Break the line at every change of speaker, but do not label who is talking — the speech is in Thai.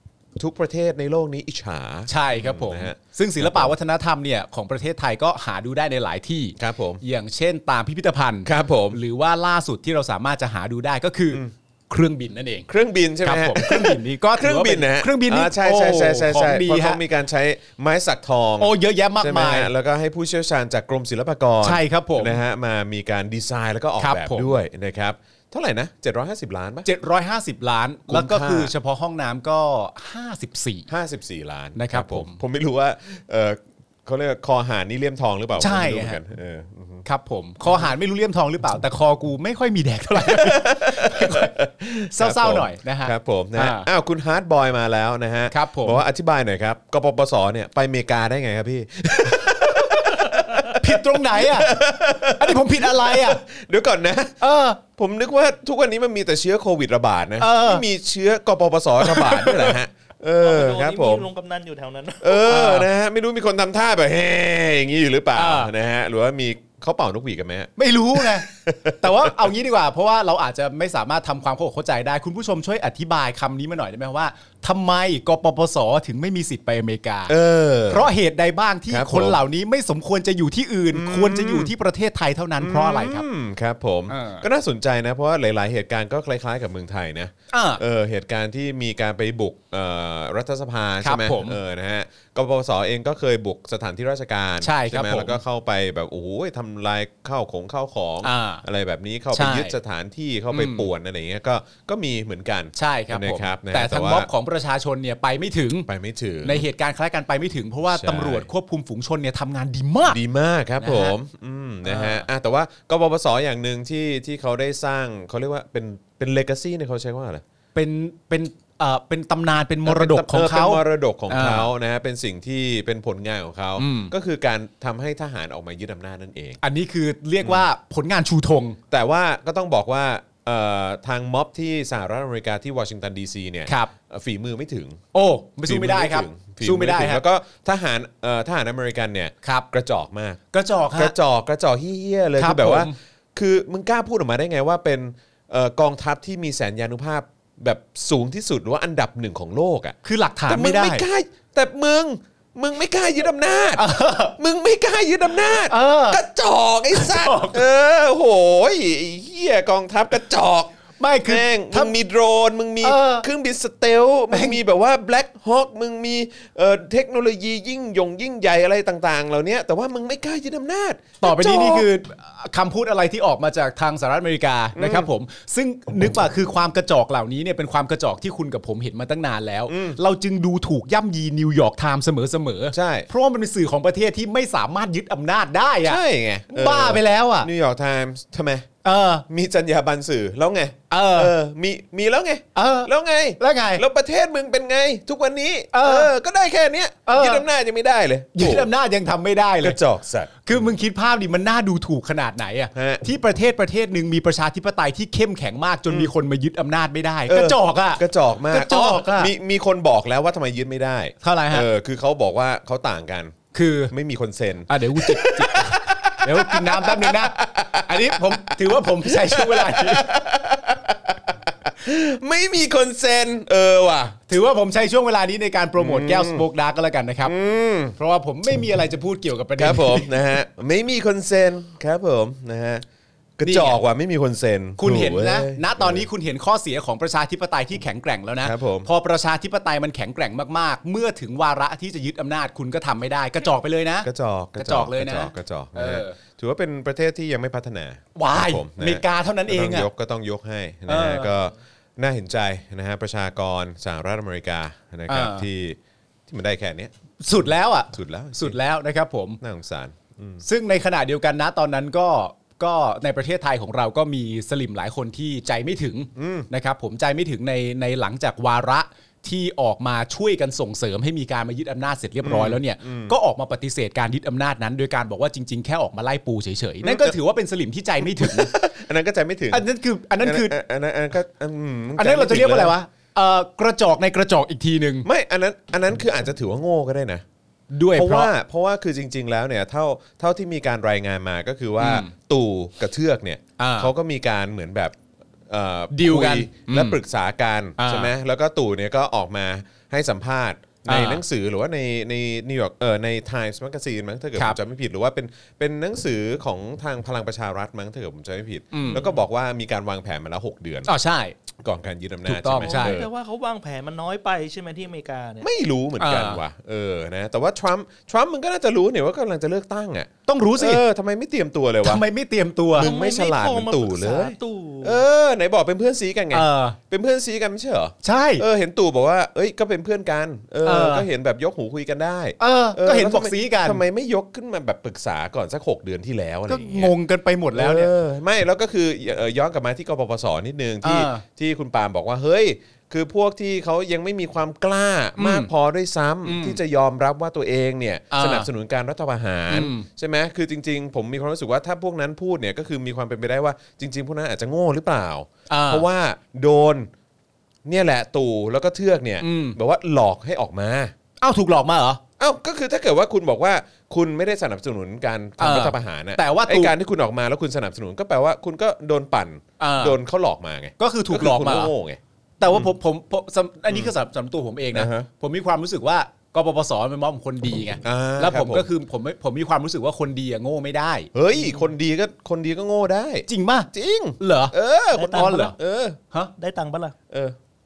ทุกประเทศในโลกนี้อิจฉา
ใช่ครับผม
นะฮะ
ซึ่งศิลปะวัฒนธรรมเนี่ยของประเทศไทยก็หาดูได้ในหลายที่
ครับผม
อย่างเช่น ตามพิพิธภัณฑ์
ครับผม
หรือว่าล่าสุดที่เราสามารถจะหาดูได้ก็คืออเครื่องบินนั่นเอง
เครื่องบินใช่ไห
ครั
ม
บ
ฮะ
ผมเครื่องบินนี่ก็
เครื่องบินนะฮะ
เครื่องบินนี่
าใช่ใช่ใช่ใช่
โอ้ขอ
ใช่
งดี
เพราะเขา
ฮะ
มีการใช้ไม้สักทอง
โอ้เยอะแยะมาก
ใช่ไหม
มาย
ฮะแล้วก็ให้ผู้เชี่ยวชาญจากกรมศิลปากร
ใช่ครับผม
นะฮะมามีการดีไซน์แล้วก็ออก
ครับ
แบบ
ผม
ด้วยนะครับเท่าไหร่นะ 750 ล้านปะ
750 ล้าน
คุ้ม
แล้วก็คือ
ค่า
เฉพาะห้องน้ำก็ 54
54 ล้าน
นะครับผม
ผมไม่รู้ว่าเออเขาเรียกว่าคอหารนี่เลี่ยมทองหรือเปล่า
ใช่
ผมไม่รู้เหมือนกัน
ฮะ
เอออือฮึ
ครับผม คอหารไม่รู้เลี่ยมทองหรือเปล่า แต่คอกูไม่ค่อยมีแดกเท่าไหร่ เศร้าๆหน่อยนะฮะ
ครับผมนะฮะ
อ่า
อ้าวคุณฮาร์ดบอยมาแล้วนะฮะ
ครับผม
อกว่าอธิบายหน่อยครับกปปสเนี่ยไปอเมริกาได้ไงครับ พี่
ผิดตรงไหนอ่ะ อันนี้ผมผิดอะไรอ่ะ
เดี๋ยวก่อนนะ
เออ
ผมนึกว่าทุกวันนี้มันมีแต่เชื้อโควิดระบาดนะ
เออ
ไม่มีเชื้อกปปสระบาดด้วยเหรอฮะ เออครับผม
ลงกำนันอยู่แถวนั้น
เออนะฮะไม่รู้มีคนทำท่าแบบเฮ้อย่างนี้อยู่หรือเปล่า
อ่าน
นะฮะหรือว่ามีเขาเป่านกหวีดกันไหมฮะ
ไม่รู้ไง แต่ว่าเอางี้ดีกว่า เพราะว่าเราอาจจะไม่สามารถทำความเข้าอกเข้าใจได้ คุณผู้ชมช่วยอธิบายคำนี้มาหน่อยได้ไหมว่าทำไมกปปสถึงไม่มีสิทธิ์ไปอเมริกา
เออ
เพราะเหตุใดบ้างที่
ครับผม
คนเหล่านี้ไม่สมควรจะอยู่ที่อื่น ควรจะอยู่ที่ประเทศไทยเท่านั้นเพราะอะไรครับ
อืมครับผม
เออ
ก็น่าสนใจนะ เพราะว่าหลาย ๆ เหตุการณ์ก็คล้าย ๆ กับเมืองไทยนะ
อ่า
เออเหตุการณ์ที่มีการไปบุกเอ่อรัฐสภาใช่ไหม
ครับผม
เออนะฮะกปปสเองก็เคยบุกสถานที่ราชการ
ใช่ครับ
ไหม
ผม
แล้วก็เข้าไปแบบโอ้โหทำลายข้าวของข้าวของ
อ่า
อะไรแบบนี้เข้า
ใช่
ไปยึดสถานที่เข้าไป
อืม
ป่วนอะไรอย่างเงี้ยก็ก็มีเหมือนกัน
ใช่ครับผม
นะครับนะฮะ
แต่ทาง
ว่า
ม็อบของประชาชนเนี่ยไปไม่ถึง
ไปไม่ถึง
ในเหตุการณ์คล้ายกันไปไม่ถึง เพราะว่า
ใช่
ตำรวจควบคุมฝูงชนเนี่ยทำงานดีมาก
ดีมากครับ
นะฮะ
ผมอืมนะฮะอ่ะแต่ว่ากปปสอย่างหนึ่งที่ที่เขาได้สร้างเขาเรียกว่าเป็นเป็นเลกาซีเนี่ยเขาใช้ว่าอะไร
เป็นเป็นเอ่อเป็นตำนานเป็นมรดกของเขา
ป็นมรดกของ
อ่า
เขานะฮะเป็นสิ่งที่เป็นผลงานของเขา
อืม
ก็คือการทำให้ทหารออกมายึดอำนาจนั่นเอง
อันนี้คือเรียกว่าผลงานชูธง
แต่ว่าก็ต้องบอกว่าเอ่อทางม็อบที่สหรัฐอเมริกาที่วอชิงตันดีซีเนี่ย
ครับ
เอ่อฝีมือไม่ถึง
โอ้ไม่สู้ไม่ได้ครับ
ฝีอถึง
สู้ไม่ได้
ฝี
ค
อ
รั
ถึง
บ
แล้วก็ทหารเอ่อทหารอเมริกันเนี่ย
ครับ
กระจอกมาก
กระจอก
ก
ฮะ
ระจอกกระจอกเฮี้ยๆเลย
ครั
คื
บ
อแบบว่า
ผม
คือมึงกล้าพูดออกมาได้ไงว่าเป็นเอ่อกองทัพที่มีแสนยานุภาพแบบสูงที่สุดหรือว่าอันดับหนึ่งของโลกอ่ะ
คือหลักฐาน
แต่มึ
ไม่
ง
ได้
ไม่กล้าแต่มึง มึงไม่กล้ายึดอำนาจ มึงไม่กล้ายึดอำนาจ
เออก
ระจอกไอ้สัตว์เออโหยไอ้เหี้ยกองทัพกระจอก
ไม่คือ
แม่งมึ
ถ้า
งมีโดรน มึงมี
เออ
เครื่องบินสเตลล์มึงมีแบบว่าแบล็ k ฮอ k มึงมีเอ่อเทคโนโลยียิ่งยงยิ่งใหญ่อะไรต่างๆ เหล่านี้แต่ว่ามึงไม่กล้ายึดอำนาจ
ต่อไปนี้
กระจก
นี่คือคำพูดอะไรที่ออกมาจากทางสหรัฐอเมริกานะครับผม ซึ่งนึกว่าคือความกระจอกเหล่านี้เนี่ยเป็นความกระจอกที่คุณกับผมเห็นมาตั้งนานแล้ว เราจึงดูถูกย่ำยีนิวยอร์กไทม์เสมอๆ
ใช่
เพราะว่ามันเป็นสื่อของประเทศที่ไม่สามารถยึดอำนาจได้อะ
ใช่ไงเออ
บ้าไปแล้วอ่ะ
นิวยอร์กไทมส์ทำไม
เออ
มีจรรยาบรรณสื่อแล้วไง
เออ
มีมีแล้วไง
เออ
แล้วไง
แล้วไง
แล้วประเทศมึงเป็นไง ทุกวันนี้
เออ
ก็ได้แค่เนี้ย
เออ
ยึดอำนาจยังไม่ได้เลย
ยึดอำนาจยังทำไม่ได้เล
ก
ย
ระจอกสัตว์
คือมึงคิดภาพดิมันน่าดูถูกขนาดไหนอะ
ฮะ
ที่ประเทศประเทศหนึ่งมีประชาธิปไตยที่เข้มแข็งมากจนมีคนมายึดอำนาจไม่ได้กระจอกอะ
กระจอกมาก
กระจอกอะ
มีมีคนบอกแล้วว่าทำไมยึดไม่ได้
เท่าไหร่ฮะ
เออคือเขาบอกว่าเขาต่างกัน
คือ
ไม่มีคนเซ็น
อ่ะเดี๋ยวกูจิบจิบเดี๋ยวกินน้ำแป๊บนึงนะ อันนี้ผมถือว่าผมใช้ช่วงเวลานี้
ไม่มีคนเซ็นเออว่ะ
ถือว่าผมใช้ช่วงเวลานี้ในการโปรโมทแก้วสโปกดาร์กก็แล้วกันนะครับ เพราะว่าผมไม่มีอะไรจะพูดเกี่ยวกับประเด็
คน รับผม นะฮะไม่มีคนเซ็นครับผมนะฮะกระจอกว่ะไม่มีคนเซ็น
คุณเห็น
โอ้โ
นะ ณ ตอนนี้
เ
คุณเห็นข้อเสียของประชาธิปไตยที่แข็งแกร่งแล้วนะ
ครับผม
พอประชาธิปไตยมันแข็งแกร่งมากๆ เมื่อถึงวาระที่จะยึดอำนาจคุณก็ทำไม่ได้ กระจอกไปเลยนะ
ว้ยกระจอก
กระจอกเลยนะ
กรจอกกระจอก
เอ
นะ
อ
ฮะถือว่าเป็นประเทศที่ยังไม่พัฒนาว
าย
ครับผะฮะ
อเมริกาเท่านั้นเองอะ
ก็ต้ยกก็ต้องยกให้นะฮะ
เออ
ก็น่าเห็นใจนะฮะประชากรสหรัฐอเมริกานะครับ
เออ
ที่ที่มันได้แค่เนี้ย
สุดแล้วอ่ะ
สุดแล้วจริงๆ
สุดแล้วนะครับผม
น่าสงสาร
ซึ่งในขณะเดียวกันนะตอนนั้นก็ก็ในประเทศไทยของเราก็มีสลิมหลายคนที่ใจไม่ถึงนะครับผมใจไม่ถึงในในหลังจากวาระที่ออกมาช่วยกันส่งเสริมให้มีการมายึดอำนาจเสร็จเรียบร้อยแล้วเนี่ยก็ออกมาปฏิเสธการยึดอำนาจนั้น โดยการบอกว่าจริง ๆ แค่ออกมาไล่ปูเฉยๆนั่นก็ถือว่าเป็นสลิมที่ใจไม่ถึง
อันนั้นก็ใจไม่ถึง
อันนั้นคืออันนั้นคือ
อันนั้นอันนั้นก็อืม
อันนั้นเราจะเรียกว่าอะไรวะเอ่อกระจอกในกระจอกอีกทีหนึ่ง
ไม่อันนั้นอันนั้นคืออาจจะถือว่าโง่ก็ได้นะ
ด้วย
เพ
เพ
ราะ
ราะ
ว่าเพราะว่าคือจริง ๆ แล้วเนี่ยเท่าเท่าที่มีการรายงานมาก็คือว่า
อืม
ตู่กับเทือกเนี่ย
อ่า
เขาก็มีการเหมือนแบบเอ่อ
ดีลกัน
คุย
อืม
และปรึกษากัน
อ่า
ใช่ไหมแล้วก็ตู่เนี่ยก็ออกมาให้สัมภาษณ์ใน
อ่า
หนังสือหรือว่าในในนิวยอร์กเอ่อในไทมส์แมกซีนมั้งถ้าเกิด
ค
ผ
รั
ม
บ
จำไม่ผิดหรือว่าเป็นเป็นหนังสือของทางพลังประชารัฐมั้งถ้าเกิดผมจำไม่ผิด
อืม
แล้วก็บอกว่ามีการวางแผนมาแล้วหกเดือน
อ๋อใช่
ก่อนการยึดอำนาจ
ถูกต้อง
ไหม
ใช่
เออ
แต่ว่าเขาวางแผนมันน้อยไปใช่ไหมที่อเมริกาเนี่ย
ไม่รู้เหมือนกัน
อ่า
ว่ะเออนะแต่ว่าทรัมป์ทรัมป์มันก็น่าจะรู้เนี่ยว่ากำลังจะเลือกตั้งอ่ะ
ต้องรู้สิ
เออทำไมไม่เตรียมตัวเลยวะ
ทำไมไม่เตรียมตัว
มึง ไม่ฉลาดเหมือนตู่เลย
ทำไมไม่โทรมาปรึกษาตู่
เออไหนบอกเป็นเพื่อนซีกันไง
เออ
เป็นเพื่อนซีกันไม่ใช่เหรอ
ใช่
เออเห็นตู่บอกว่าเอ้ยก็เป็นเพื่อนกันเออ
เออ
ก็เห็นแบบยกหูคุยกันได้
เออ ก็เห็น
แล้ว
บ
ทำ
อก
ไม
ซีกัน
ทำไมไม่ยกขึ้นมาแบบปรึกษาก่อนสัก 6 เดือนที่แล้วอะไร
ก็
อย่างเงี้ย
งงกันไปหมดแล้วเนี่ย
ออไม่แล้วก็คือเอ่อย้อนกลับมาที่กปปสนิดนึงที่
เออ
ที่คุณปาล์มบอกว่าเฮ้ย คือพวกที่เขายังไม่มีความกล้ามาก
อืม
พอด้วยซ้ำ
อืม
ที่จะยอมรับว่าตัวเองเนี่ย
เออ
สนับสนุนการรัฐประหาร
อืม
ใช่ไหมคือจริง ๆ ผมมีความรู้สึกว่าถ้าพวกนั้นพูดเนี่ยก็คือมีความเป็นไปได้ว่าจริง ๆ พวกนั้นอาจจะโง่หรือเปล่า
อ่
เพราะว่าโดนเนี่ยแหละตู่แล้วก็เทือกเนี่ย
อืม
แบบว่าหลอกให้ออกมา
อ้าวถูกหลอกมาเหรอ
เอ้าก็คือถ้าเกิดว่าคุณบอกว่าคุณไม่ได้สนับสนุนการ
เออ
ทำรัฐประหารนะ
แต่ว่าตู่
ไอการที่คุณออกมาแล้วคุณสนับสนุนก็แปลว่าคุณก็โดนปั่น
เออ
โดนเขาหลอกมาไง
ก็คือถูกหลอก
คุณ
มา
โง่ไง
แต่ว่าผมผมผมสำอันนี้คือสำหรับสำหรับตัวผมเองนะ
อ่าฮะ
ผมมีความรู้สึกว่ากปปสเป็นม็อบของคนดีไง
อ่า
แล้วผม
ครับผม
ก็คือผมไม่ผมมีความรู้สึกว่าคนดีอะโง่ไม่ได้
เฮ้ยคนดีก็คนดีก็โง่ได้
จริงป่ะ
จริง
เหรอ
เออคนอ่อนเหรอเออ
ฮะ
ได้ตังค์ปะล่ะ
เออ